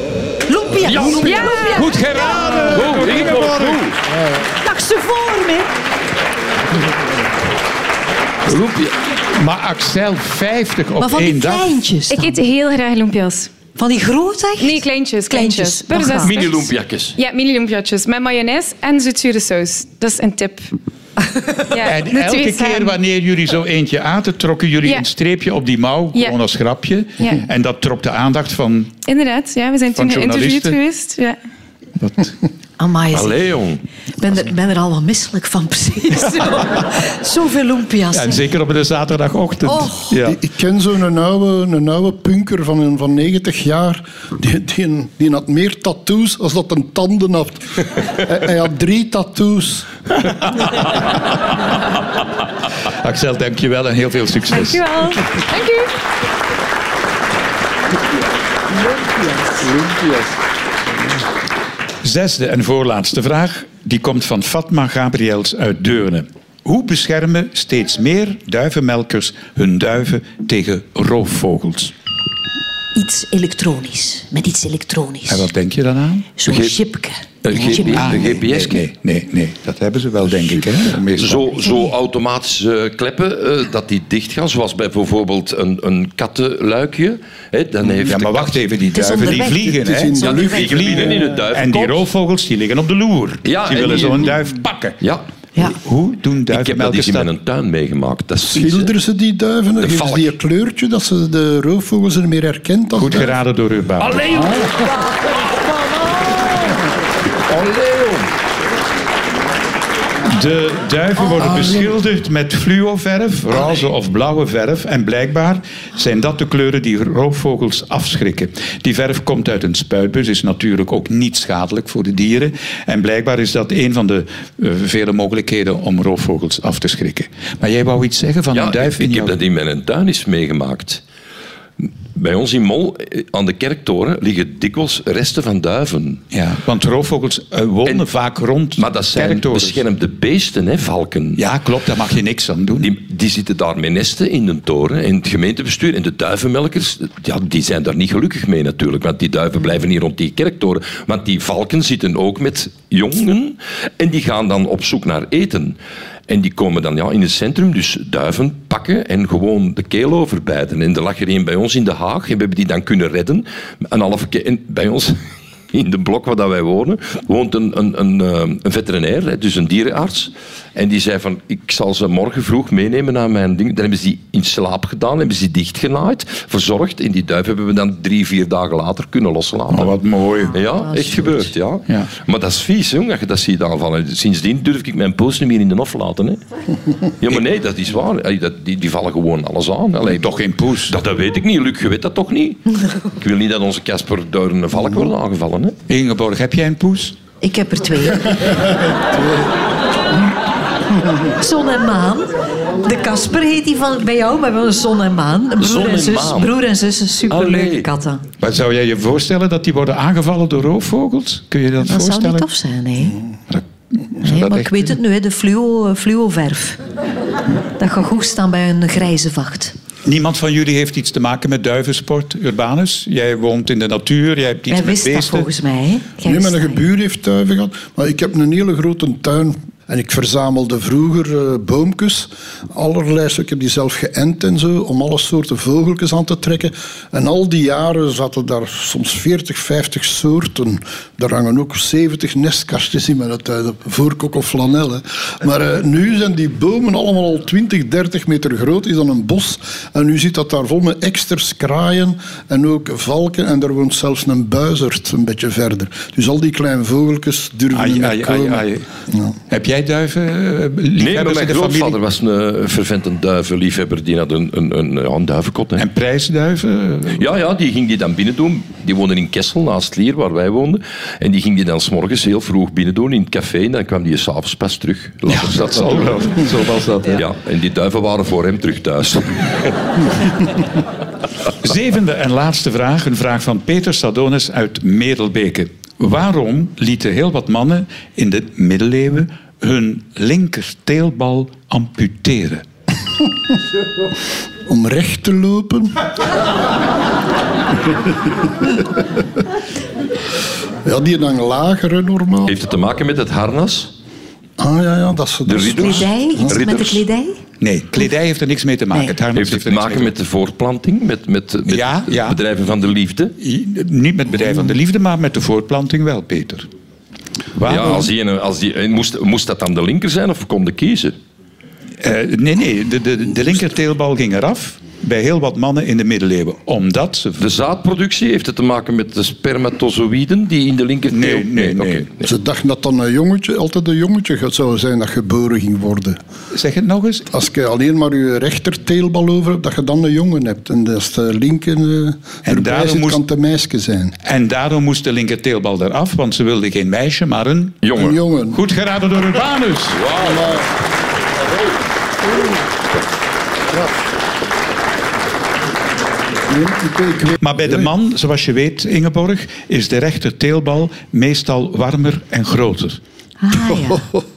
lumpia. Ja, lumpia. ja. lumpia. Goed geraden! Oh, Ingeborg, goed. Dag ze voor me. Loempje. Maar Axel, 50 op Maar van die één dag. kleintjes Ik dan? eet heel graag lumpia's. Van die groot echt? Nee, kleintjes. Kleintjes, Kleintjes. dat gaat. zes. Mini loempiakjes. Ja, mini lumpia's. Met mayonaise en zoetzure saus. Dat is een tip. Ja, En de twee elke keer samen. wanneer jullie zo eentje aten, trokken jullie Ja. een streepje op die mouw, Ja. gewoon als grapje. Ja. En dat trok de aandacht van... Inderdaad, ja, we zijn Van toen geïnterviewd journalisten. geweest. Ja. Amai, zeg. Allee, jong. Ik ben er, ben er al wat misselijk van, precies. Zo- Zoveel lumpia's. En zeker op de zaterdagochtend. Och. Ja. Ik ken zo'n oude, een oude punker van, een- van 90 jaar. Die, die, die had meer tattoos als dat een tanden had. hij, hij had drie tattoos. Axel, dankjewel en heel veel succes. Dankjewel. Dank u. Zesde en voorlaatste vraag. Die komt van Fatma Gabriels uit Deurne. Hoe beschermen steeds meer duivenmelkers hun duiven tegen roofvogels? iets elektronisch. Met iets elektronisch. En wat denk je dan aan? Zo'n Ge- chipke. Een Een chipke. GPS. Ah, nee, de GPS Nee, nee, nee, dat hebben ze wel, denk ik. Hè? meestal. Zo, zo automatische kleppen eh, dat die dicht gaan, zoals bij bijvoorbeeld een, een kattenluikje. Hè, dan heeft Ja, de maar kat- wacht even, die is duiven die onderweg. vliegen. Het is Hè? in de Ja, die lucht. Vliegen in het duivenkot. En die roofvogels die liggen op de loer. Ja, die en willen die- zo'n duif pakken. Ja, Ja. Hoe doen ik heb dat eens duivenmelkers in dat? mijn tuin meegemaakt. Dat is zoiets, hè. Schilderen ze die duiven? Geven ze valk. die een kleurtje dat ze de roofvogels er meer herkent? als Goed duiven? geraden door Urban. Allee! hoor. Allee, hoor. De duiven worden beschilderd met fluoverf, roze of blauwe verf. En blijkbaar zijn dat de kleuren die roofvogels afschrikken. Die verf komt uit een spuitbus, is natuurlijk ook niet schadelijk voor de dieren. En blijkbaar is dat een van de eh, vele mogelijkheden om roofvogels af te schrikken. Maar jij wou iets zeggen van Ja, een duif ik, in ik heb jouw- dat in mijn tuin eens meegemaakt. Bij ons in Mol, eh, aan de kerktoren, liggen dikwijls resten van duiven. Ja, want roofvogels eh, wonen En- vaak rond Maar dat zijn kerktorens. beschermde beesten, hè, valken. Ja, klopt, daar mag je niks aan doen. Die, die zitten daar met nesten in de toren. En het gemeentebestuur en de duivenmelkers, ja, die zijn daar niet gelukkig mee natuurlijk. Want die duiven blijven hier rond die kerktoren. Want die valken zitten ook met jongen. En die gaan dan op zoek naar eten. En die komen dan ja, in het centrum, dus duiven pakken en gewoon de keel overbijten. En er lag er een bij ons in De Haag. En we hebben die dan kunnen redden. Een halve keer. En bij ons in de blok waar dat wij wonen, woont een, een, een, eh, een veterinair, hè, dus een dierenarts. En die zei van, ik zal ze morgen vroeg meenemen naar mijn ding. Dan hebben ze die in slaap gedaan, hebben ze die dichtgenaaid, verzorgd. En die duif hebben we dan drie, vier dagen later kunnen loslaten. Oh, wat mooi. Ja, echt gebeurd, ja. Ja. Maar dat is vies, jong, dat je dat ziet aanvallen. Sindsdien durf ik mijn post niet meer in de hof laten. Hè. Ja, maar nee, dat is waar. Allee, dat- Die, die vallen gewoon alles aan. Allee, Toch geen poes. dat, dat weet ik niet, Luc, je weet dat toch niet? ik wil niet dat onze Casper door een valk wordt aangevallen. Hè. Ingeborg, heb jij een poes? Ik heb er twee. Zon en maan. De Kasper heet die van bij jou, maar wel zon en maan. Broer Zon en en zus, Maan. broer en zus, een superleuke Allee. katten. Maar zou jij je voorstellen dat die worden aangevallen door roofvogels? Kun je dat, Dat zou voorstellen? niet tof zijn, nee. Zou Nee, dat maar echt ik weet het nu, hè, de fluo, eh, fluoverf. Dat gaat goed staan bij een grijze vacht. Niemand van jullie heeft iets te maken met duivensport, Urbanus. Jij woont in de natuur, jij hebt iets Jij met wist dat beesten. volgens mij. hè? Jij Nee, wist mijn dat. gebuur heeft duiven gehad. Maar ik heb een hele grote tuin. En ik verzamelde vroeger eh, boomkes. Allerlei, ik heb die zelf geënt en zo, om alle soorten vogeltjes aan te trekken. En al die jaren zaten daar soms 40, 50 soorten. Er hangen ook 70 nestkastjes in mijn tuin, voorkok of flanel. hè. Maar eh, nu zijn die bomen allemaal al 20, 30 meter groot, is dan een bos. En nu zit dat daar vol met eksters, kraaien en ook valken. En daar woont zelfs een buizerd een beetje verder. Dus al die kleine vogeltjes durven Ai, niet ai, meer ai, komen. ai. Ja. Heb jij duiven? eh, Nee, maar liefhebbers in mijn de grootvader familie? was een eh, vervent een duivenliefhebber. Die had een, een, een, ja, een duivenkot. Hè. En prijsduiven? Ja, ja, die ging die dan binnen doen. Die woonde in Kessel, naast Lier, waar wij woonden. En die ging die dan s'morgens heel vroeg binnen doen in het café. En dan kwam die s'avonds pas terug. Later zat dat zal wel. Zo was dat, ja. En die duiven waren voor hem terug thuis. Zevende en laatste vraag, een vraag van Peter Sadonis uit Merelbeke. Waarom lieten heel wat mannen in de middeleeuwen hun linkerteelbal amputeren? Om recht te lopen. ja, die hangen lager hè, normaal. Heeft het te maken met het harnas? Ah ja, ja, dat is De dat is- ridders? Kledij? Iets met de Ridders. kledij? Nee, kledij heeft er niks mee te maken. Nee. Het harnas Heeft het te er niks maken mee met de voortplanting? Met, met, met Ja, het ja. bedrijven van de liefde? eh, Niet met bedrijf van de liefde, maar met de voortplanting wel, Peter. Ja, Waarom? als die, ene- als die, en moest, moest dat aan de linker zijn of konden kiezen? Eh, nee, nee, de, de, de linkerteelbal ging eraf bij heel wat mannen in de middeleeuwen. Omdat ze... De zaadproductie heeft het te maken met de spermatozoïden die in de linker Nee, nee, nee. Ze dachten dat dan een jongetje, altijd een jongetje ge- zou zijn dat geboren ging worden. Zeg het nog eens. Als je alleen maar je rechterteelbal over hebt, dat je dan een jongen hebt. En als de linker eh, erbij daarom zit, moest- kan het een meisje zijn. En daarom moest de linkerteelbal eraf, want ze wilden geen meisje, maar een... Een Jongen. jongen. Goed geraden door Urbanus. Nee, ik weet- ik weet- Maar bij de man, zoals je weet, Ingeborg, is de rechterteelbal meestal warmer en groter. Ah ja.